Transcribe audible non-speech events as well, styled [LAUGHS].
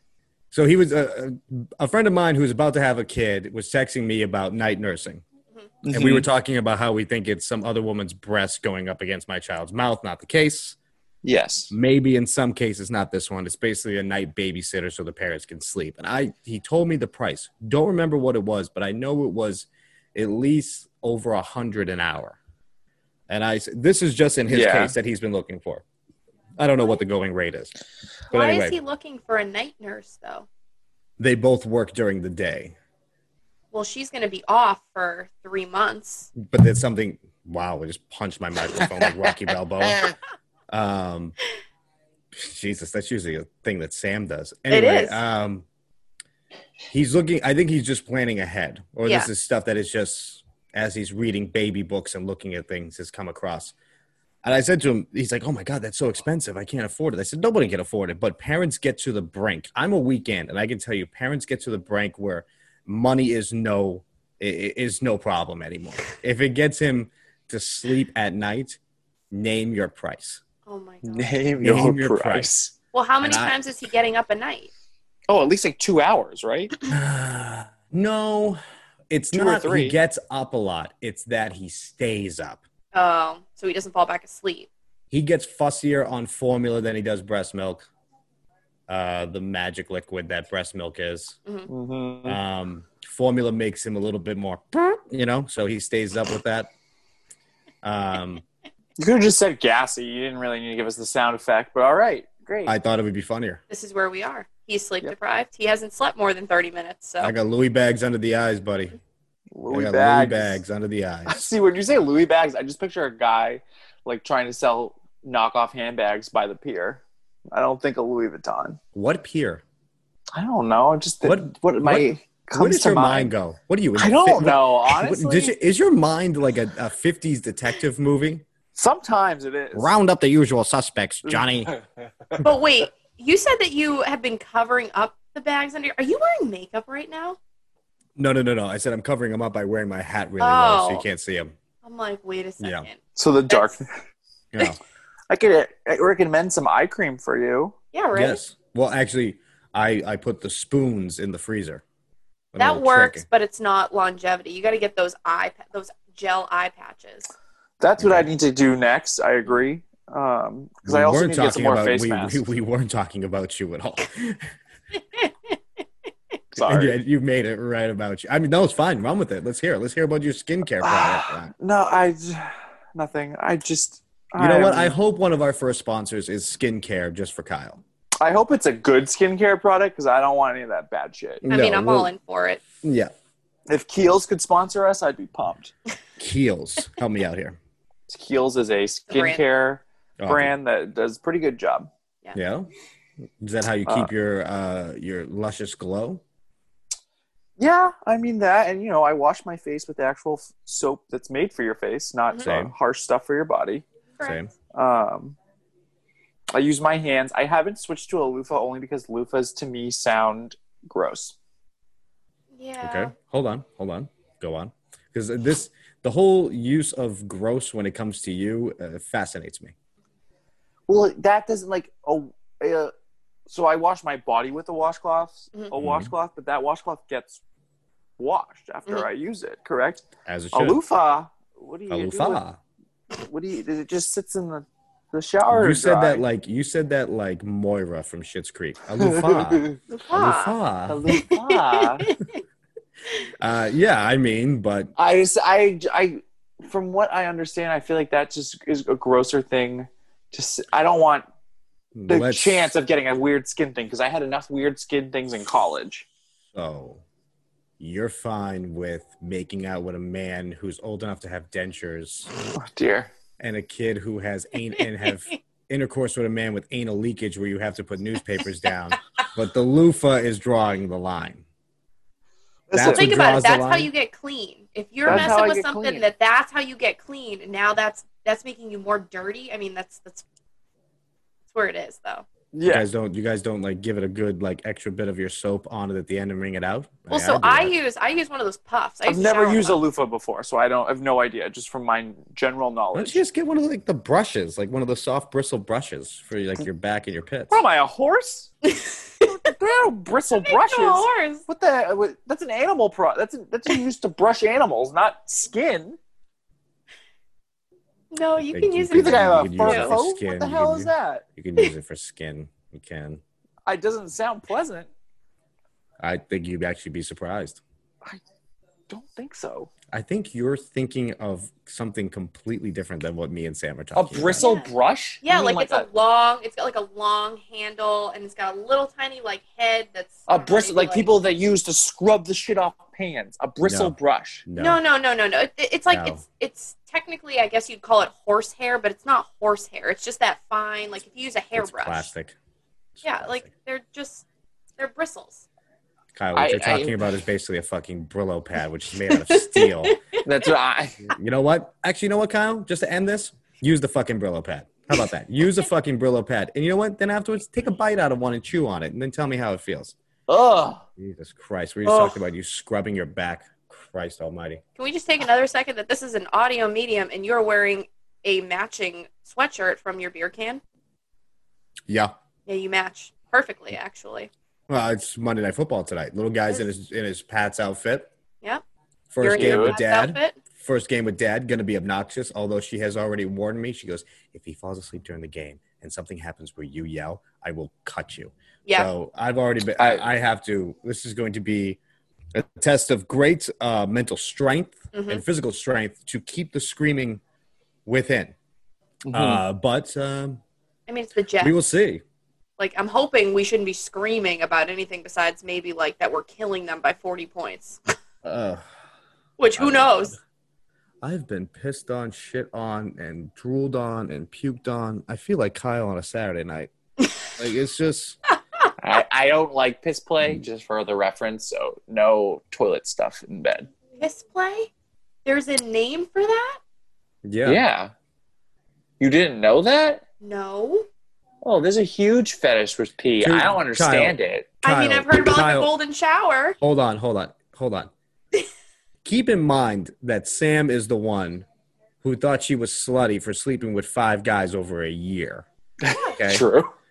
so he was a, a friend of mine who was about to have a kid was texting me about night nursing, and Mm-hmm. we were talking about how we think it's some other woman's breast going up against my child's mouth. Not the case. yes. Maybe in some cases, not this one. It's basically a night babysitter so the parents can sleep. And I, he told me the price. Don't remember what it was, but I know it was at least over a hundred an hour. And I, s- this is just in his Yeah. case that he's been looking for. I don't know what the going rate is, but Why anyway, is he looking for a night nurse, though? they both work during the day. Well, she's going to be off for three months. but there's something wow i just punched my microphone like rocky balboa Eh. um jesus that's usually a thing that sam does It anyway is. um he's looking i think he's just planning ahead or this Yeah. is stuff that is just as he's reading baby books and looking at things has come across and i said to him he's like oh my god that's so expensive i can't afford it i said nobody can afford it but parents get to the brink i'm a weekend and i can tell you parents get to the brink where money is no i- i- is no problem anymore if it gets him to sleep at night name your price Oh, [LAUGHS] my God. Name Name your your price. price. Well, how many And I- times is he getting up a night? Oh, at least like two hours, right? Uh, [SIGHS] no, it's Two or not. He three. gets up a lot. It's that he stays up. Oh, so he doesn't fall back asleep. He gets fussier on formula than he does breast milk. Uh, the magic liquid that breast milk is. Mm-hmm. Um, formula makes him a little bit more, [LAUGHS] you know, so he stays up with that. Um, you could have just said gassy. You didn't really need to give us the sound effect, but all right. Great. I thought it would be funnier. This is where we are. He's sleep Yep. deprived. He hasn't slept more than 30 minutes. So, I got Louis bags under the eyes, buddy. I Louis got bags. Louis [LAUGHS] bags under the eyes. See, when you say Louis bags, I just picture a guy like trying to sell knockoff handbags by the pier. I don't think a Louis Vuitton. What pier? I don't know. Just the, What- what? What my comes Where does to your mind mind? go? What are you? in I the don't fi- [LAUGHS] know. What- Honestly, does- is your mind like a, a 50s detective movie? sometimes it is. Round up the usual suspects, [LAUGHS] Johnny. but wait, you said that you have been covering up the bags under. Are you wearing makeup right now? No, no, no, no. I said I'm covering him up by wearing my hat really low so you Oh. can't see [LAUGHS] him. I'm like, wait a Yeah. second. so the dark. Yeah. I could I recommend some eye cream for you. Yeah, right. Yes. Well, actually, I, I put the spoons in the freezer. When I that was works, drinking. but it's not longevity. You got to get those eye pa- those gel eye patches. That's what Okay. I need to do next. I agree. Because I also need to get some more about face we, masks. we, [LAUGHS] we weren't talking about you at all. [LAUGHS] And Sorry. yet you made it right about you. I mean, no, it's fine. Run with it. Let's hear. It. Let's hear about your skincare Ah, product. no, I [SIGHS] j- nothing. I just you know what? I I'm- hope one of our first sponsors is skincare just for Kyle. I hope it's a good skincare product because I don't want any of that bad shit. I mean, I'm all all in for it. Yeah. If Kiehl's could sponsor us, I'd be pumped. Keels, help me out here. Kiehl's is a skincare Oh, [LAUGHS] brand that does a pretty good job. Yeah. Is that how you keep your uh your luscious glow? Yeah, I mean that, and you know, I wash my face with actual f- soap that's made for your face, not uh, Same. harsh stuff for your body. Correct. Um, I use my hands. I haven't switched to a loofah only because loofahs to me sound gross. Yeah. Okay. Hold on. Hold on. Go on. Cuz this the whole use of gross when it comes to you uh, fascinates me. Well, that doesn't like oh, uh, so I wash my body with a washcloth, Mhm. a washcloth, but that washcloth gets washed after Mhm. I use it. Correct? As it A should. loofah. What do you A do loofah. with- What do you? It just sits in the the shower. You said that dry. like you said that like Moira from Schitt's Creek. A [LAUGHS] loofah. A Loofah. a loofah. loofah. Uh, yeah, I mean, but I just I I from what I understand, I feel like that just is a grosser thing. Just I don't want the Let's- chance of getting a weird skin thing because I had enough weird skin things in college. So you're fine with making out with a man who's old enough to have dentures Oh dear. and a kid who has an- and [LAUGHS] have intercourse with a man with anal leakage where you have to put newspapers down. But the loofah is drawing the line. That's Listen, what Think about draws it. the That's how line. you get clean. If you're That's how I messing with get something clean. that that's how you get clean, and now that's that's making you more dirty. I mean, that's that's that's where it is, though. You yeah. guys don't you guys don't like give it a good like extra bit of your soap on it at the end and wring it out? Well, Hey, so do I that. use I use one of those puffs. I I've used a never shower used a puff. loofah before, so I don't I have no idea. Just from my general Why don't knowledge. you just get one of like the brushes, like one of the soft bristle brushes for like your back and your pits? What am I, a [LAUGHS] horse? there are no bristle brushes. No horse. What the? What, that's an animal pro. That's that's used to brush animals, not skin. No, you They can do use do You it. think I have a You fur can use it coat? for skin, What you the can hell is use- that? You can use it for skin. You can. It doesn't sound pleasant. I think you'd actually be surprised. Don't think so. I think you're thinking of something completely different than what me and Sam are A talking bristle Yeah. brush? Yeah, You mean like, it's a long. It's got like a long handle, and it's got a little tiny like head that's a, a bristle, maybe, like people that use to scrub the shit off pans. A bristle No. brush. about. No, no, no, no, no. It, it's like No. it's it's technically I guess you'd call it horse hair, but it's not horse hair. It's just that fine. Like if you use a it's hairbrush, plastic. It's yeah, plastic. like they're just they're bristles. Kyle, what I- you're I- talking about is basically a fucking Brillo pad, which is made out of [LAUGHS] steel. That's what I. you know what? Actually, you know what, Kyle? Just to end this, use the fucking Brillo pad. How about [LAUGHS] that? Use a fucking Brillo pad, and you know what? Then afterwards, take a bite out of one and chew on it, and then tell me how it feels. [LAUGHS] Ugh. Jesus Christ, we were just Ugh. talking about you scrubbing your back. Christ Almighty. Can we just take another second that this is an audio medium and you're wearing a matching sweatshirt from your beer can? Yeah. Yeah, you match perfectly actually. Well, it's Monday Night Football tonight. Little guy's in his in his Pat's outfit. Yep. 1st you're in game your with dad's dad. outfit. First game with dad. Gonna be obnoxious. Although she has already warned me. She goes, if he falls asleep during the game and something happens where you yell, I will cut you. Yeah. So I've already been. I- I, I have to. This is going to be a test of great uh, mental strength Mhm. and physical strength to keep the screaming within. Mm-hmm. Uh, but um, I mean, it's the Jets. we will see. like, I'm hoping we shouldn't be screaming about anything besides maybe like that we're killing them by 40 points, Uh, which who Oh, knows? I've been pissed on, shit on, and drooled on, and puked on. I feel like Kyle on a Saturday night. like it's just I, I don't like piss play, Mm. just for the reference. So no toilet stuff in bed. Piss play? There's a name for that? yeah. Yeah. You didn't know that? No. Oh, there's a huge fetish with pee. Dude, I don't understand it. I mean, Kyle, I've heard about like, the Kyle, golden [LAUGHS] shower. Hold on, hold on, hold [LAUGHS] on. Keep in mind that Sam is the one who thought she was slutty for sleeping with five guys over a year. Okay, True.